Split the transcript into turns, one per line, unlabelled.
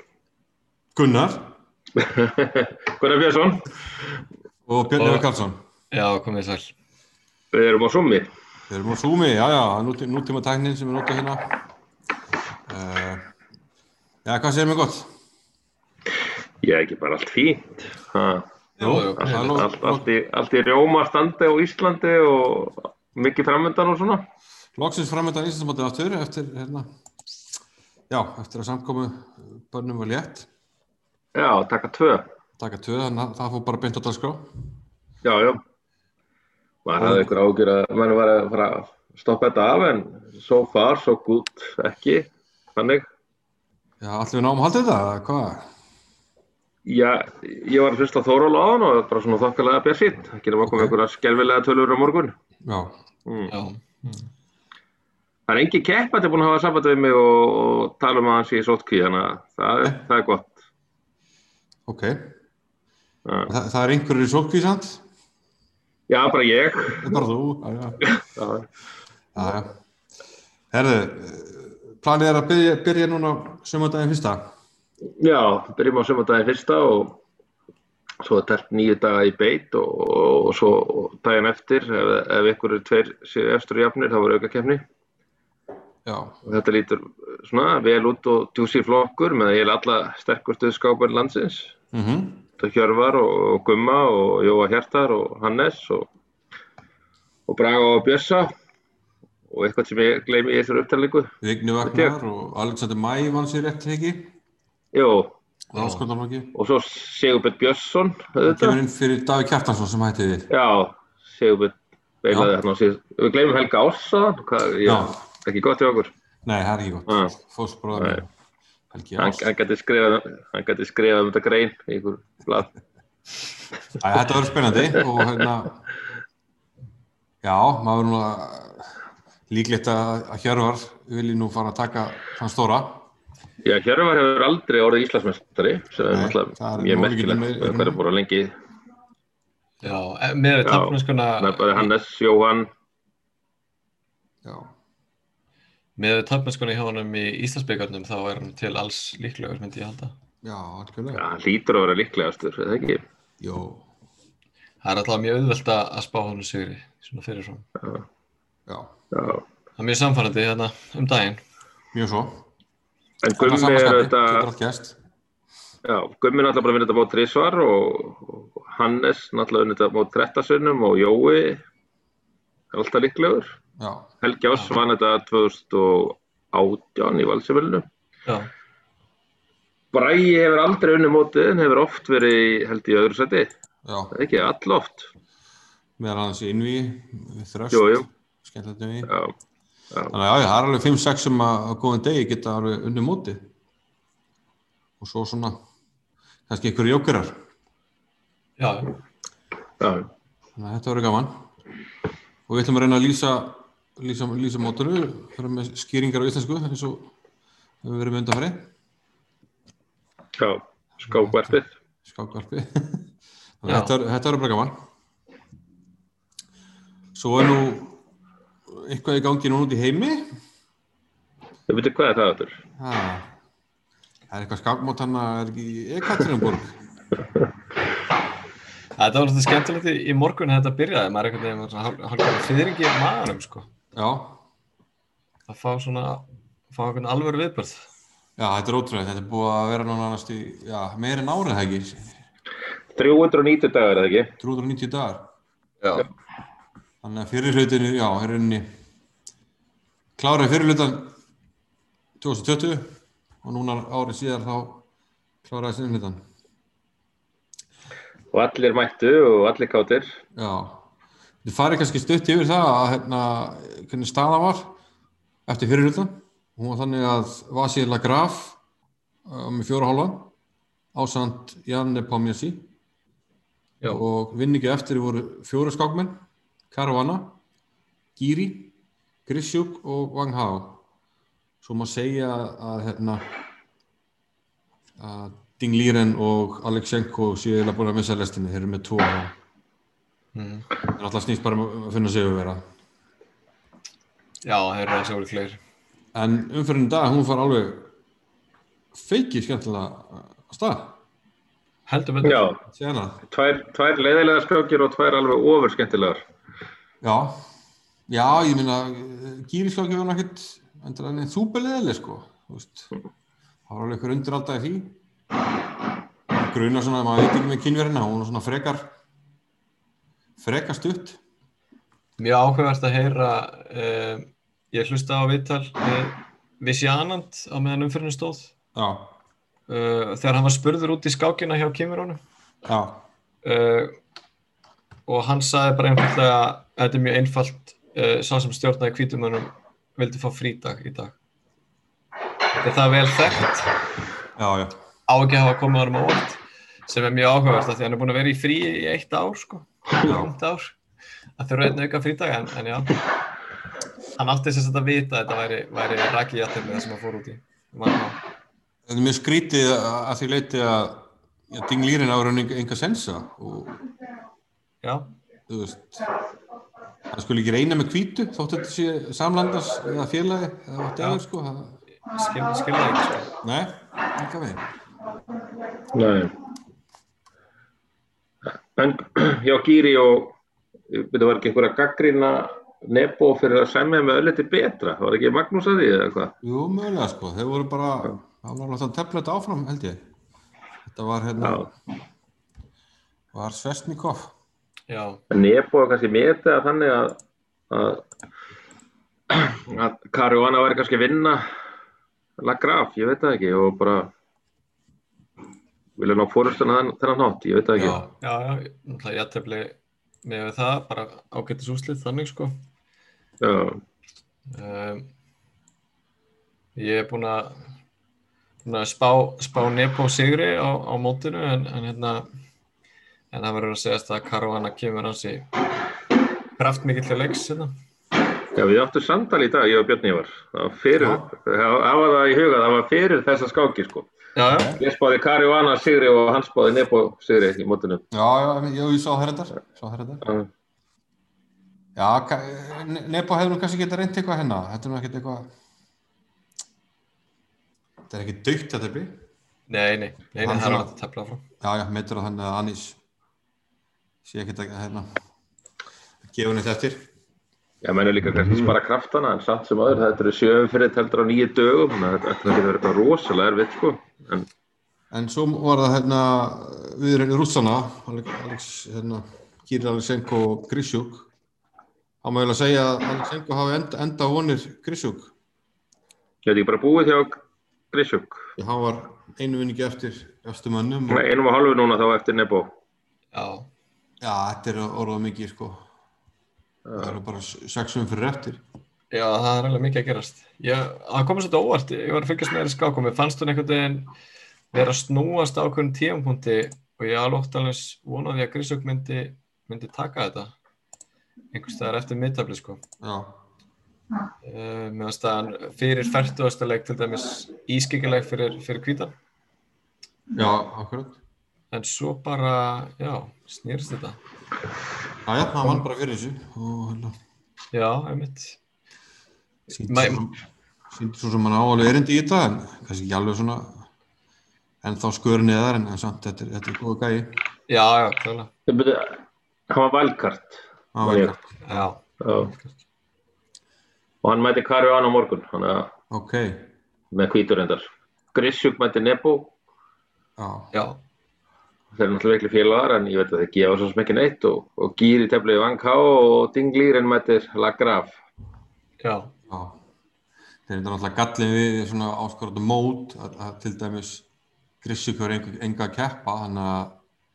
Gunnar
Hvernig Björnsson?
og Björn Efi
Og-
Karlsson.
Já, komið sæl.
Við erum á Summi.
Við erum á Zoom-i, já, já, það er núti, nútíma tæknin sem við nota hérna. Uh, já, hvað segir mér gott?
Ég er ekki bara allt fínt. Ha,
Jú,
jú,
það er
allt,
lok-
allt, allt, í, allt í rjóma standi á Íslandi og mikið framöndan og svona.
Loksins framöndan Íslandsmótið aftur eftir, hérna, já, eftir að samkomi börnum var létt.
Já, taka tvö.
Taka tvö, þannig að það fór bara beint á dagskrá.
Já, já. Maður hafði ykkur ágjur að mann var að fara að stoppa þetta af en so far, so good, ekki. Þannig.
Já, allir við náum að halda þetta, eða hvað?
Já, ég var að hlusta á Þóról á hann og bara svona þokkalega björnsýtt. Ekki nema að koma ykkur að skelvilega tölur á morgun.
Já,
Mm.
Já.
Það er engin keppandi búin að hafa samband við mig og, og tala um að hann sé í sótkví, þannig að það, er- það er gott.
Ok,
Já.
Þa, það er einhverjur í sótkvísand,
Já, bara ég.
það er bara þú, já, já,
Já,
já, já. Herðu, eh, planið er að byrja, byrja núna sömandaginn fyrsta,
já byrjum á sömandaginn fyrsta og svo er telt nýju daga í beit og, og, og svo daginn eftir, ef, ef ykkur er tveir séu eftir og jafnir, þá verður auka kemni.
já,
Og þetta lítur eh, svona vel út og djúsi flokkur með eiginlega alla sterkustu skápar landsins.
mhm,
Þetta er Hjörvar og, og Gumma og Jóa Hjartar og Hannes og, og Braga og Björsa og eitthvað sem ég gleymi í þessari upptalningu.
Vigni Vagnar og Alexander Mæ vann sér rétt heggi,
Jó,
og áskondanlóki,
og svo Sigurbjörn Björnsson, auðvitað.
kemur inn fyrir Davík Kjartansson sem hætti við,
Já, Sigurbjörn
Já.
veilaði hérna á síðan. Við gleymum Helga Ássaðan, hvað, já, ekki gott hjá okkur.
nei, það er ekki
Nei.
gott, fósbróðar
Nei.
minn, Helgi
Hann,
Ást,
hann gæti skrifað, hann gæti skrifað um þetta grein í ykkur blad.
Æ, þetta verður spennandi og hérna, já, maður nú að líklegt að að Hjörvar vilji nú fara að taka þann stóra,
Já, Hjörvar hefur aldrei orðið Íslandsmeistari, sem er
Nei,
náttúrulega
það er
mjög
nú ekki
merkilegt.
meir-
Það er bara lengi,
Já, en með
Já.
við taflmennskuna,
nefnaði Hannes, Jóhann,
já.
með við taflmennskuna hjá honum í Íslandsbyggarnum þá er hann til alls líklegur, myndi ég halda.
Já,
já,
algjörlega.
hann lítur að vera líklegastur, eða ekki?
Jó,
Það er alltaf mjög auðvelt að að spá honum sigri, svona fyrirfram.
já,
Já.
Það er mjög samfærandi hérna um daginn.
mjög svo.
En Gummi er auðvitað,
Getur allt gæst.
já, Gummi er náttúrulega bara að vinna þetta mót þrísvar og og Hannes náttúrulega vinna þetta mót þrettasunum og Jói er alltaf líklegur.
Já,
Helgi Ás vann þetta 2018 í valsefölinu.
Já,
Bræi hefur aldrei unni mótið en hefur oft verið í- held í öðru seti.
já,
Það er ekki alloft.
meðan hans í innví, þröst,
Jú, jú.
skemmtilegt innví.
Já,
Þannig að já, það er alveg 5-6 sem að á góðan degi geta alveg unni mótið. Og svo svona, kannski ykkur jókerar.
já,
já,
Þannig að þetta verður gaman. Og við ætlum að reyna að lýsa, lýsa, lýsa mótinu, vera með skýringar á íslensku eins og hefur verið með undanfarið.
já. Skákvarpið.
skákvarpi þannig að
Já.
þetta, er- þetta er bara gaman svo er nú eitthvað í gangi núna út í heimi
Þau veitir hvað er það aftur?
ha. það er eitthvað skákmót hann að er ekki í Ekatrinumborg
Þetta var náttúrulega skemmtilegt í- í morgun þegar þetta byrjaði, maður er einhvern veginn hálfkvæmlega fyrringi í maðurum, sko.
já,
Að fá svona, fá einhvern alvöru viðbörð.
já, þetta er ótrúlega þetta er búið að vera núna annars í já, meira en árið það ekki
390 dagar, eða ekki?
390 dagar
Já.
þannig að fyrir hlutinu, já, er rauninni klárið fyrir hlutan 2020 og núna árið síðar þá kláraði sinni hlutan
Og allir mættu og allir kátir.
Já, þið farið kannski stutt yfir það að hérna, hvernig staða var eftir fyrirhuldan. Hún var þannig að Vasið Lagraf uh, með fjóra hálfa ásand Janne Pomjasi
Já.
og vinningi eftir voru fjóra skákmenn, Caruana, Giri, Grissjúk og Wang Hao. Svo má segja að, hérna, að Ding Liren og Alexenko séu eiginlega búin að missa lestinni, þeir eru með tvo hálfa.
Mm.
Það er alltaf snýst bara um að finna sig að vera.
Já, þeir eru aðeins ólíklegir.
en umferðin í dag hún far alveg feiki skemmtilega að stað
Heldur betur.
Já,
Sérna.
tvær, tvær leiðilegar skjókir og tvær alveg ofur skemmtilegar.
já já ég meina gýriskjóki var nákvæmt endur enn súperleðileg sko þú veist. það var alveg ykkur undir alltaf í því gruna svona maður veit ekki með kynverðina hún var svona frekar frekar stutt
Mjög áhugavert að heyra, um, ég hlusta á viðtal við Vissi Anand á meðan umfyririnu stóð
já,
uh, þegar hann var spurður út í skákina hjá Kimurónu
já,
uh, og hann sagði bara einfallega þetta er mjög einfalt, uh, sá sem stjórnaði kvítumönnum vildi fá frídag í dag. Þetta er það vel þekkt
já, já
á ekki að hafa komið honum á óvart sem er mjög áhugavert af því hann er búin að vera í fríi í eitt ár sko, eitt ár að þurfa einn auka frídag en, en já hann átti þess að vita að þetta væri, væri rakið jættum með það sem hann fór út í Man,
Þetta er mjög skrítið að að því leyti að já, dinglýrin á raunin enga sensa og
já,
þú veist það skulle ekki reyna með hvítu þótt þetta sé samlandas eða félagi eða vatnir sko það,
skil, skil það ekki sko.
nei, ekki að veginn
Nei. En já, Gíri og þetta var ekki einhverja gaggrina Nebo fyrir að semja með ölliti betra, var ekki Magnús að því eða hvað?
Jú, mögulega sko, þeir voru bara það var alltaf að tefla þetta áfram held ég þetta var hérna
Já.
var Svesnikov
já,
En Nebo var kannski metið að þannig að, að, að Karuana væri kannski að vinna Lagraf, ég veit það ekki, og bara vilja ná fórustuna þennan þennan hátt, ég veit það
já,
ekki.
já, já náttúrulega jættumli með það bara ágættis úslið þannig sko
Já.
um, ég er búin að búin að spá, spá Nepo sigri á, á mótinu en, en hérna en það verður að segjast að Karuana kemur hans í kraftmikill til leiks hérna.
Já, við áttum samtal í dag, ég og Björn Ívar. Það var fyrir,
Já.
það það var það í huga, það var fyrir þessa skáki, sko.
já, já,
Ég spáði Kari og Anna Sigri og hann spáði Nebo Sigri í mótunum.
já, já, já, ég sá herrendar sá herrendar
Já,
já, ka- Ne- Nebo hefur nú kannski geta reynt eitthvað hérna þetta er nú ekkert eitthvað þetta er ekki dautt þetta er byrjum
nei, nei, nei, nei
Hann
það er
þarf
að tefla frá
Já, já, meitur á þannig að Anis sé ekkert að hérna að gefa henni eftir.
mennur líka kannski spara kraftana, en samt sem aður, þetta eru sjöfum fyrir teltur á nýju dögum, þannig að þetta getur verið eitthvað rosalega erfitt, sko. En
En svo var það hérna við erum rússana Alex, hérna, Kirill Alexenko og Grisjúk þá má ég vel að segja að Alexenko hafi enda, enda vonir Grisjúk
ég veit ekki bara búið hjá Grisjuk.
því hann var einu vinningi eftir eftir mönnum og,
Nei, einum og halvu núna þá eftir Nebo.
já,
Já, þetta er orðað mikið sko það eru bara sexum fyrir eftir
já, það er alveg mikið að gerast ég, það kom svolítið óvart, ég var að fylgjast með þér í skákum ég fannst hún einhvern veginn vera að snúast á hverjum tíumpunkti og ég alveg óttalega vonaði að Grísök myndi, myndi taka þetta einhvers staðar eftir mittafli sko
Já,
Uh, meðan staðan fyrir færtugastuleik til dæmis ískikileg fyrir, fyrir kvítan
já, akkurat
en svo bara, já, snýrst þetta
Já, já, hann vann bara fyrir þessu og hérna
já, einmitt Mæ-
síndi svo sem hann áalveg erindi í þetta en kannski ekki alveg svona en þá skur neðar en, en samt þetta er, þetta er góð gæi
já, já, klálega
Ég byrja, hann var valkart.
Hann var
Já.
ekki-
já,
Já. Og hann mæti Kari og Anna á morgun, hann að
ok,
með hvítur endar. Grisjuk mæti Nebo
já,
já,
þeir eru náttúrulega veikli félagar en ég veit að þeir gefa svo sem ekki neitt og, og Gíri teflaði Van Ká og Dinglýrin mættir Lagraf.
já,
já þeir eru náttúrulega gallin við svona áskorðum mót að, að til dæmis Grissíkur enga, enga að keppa þannig að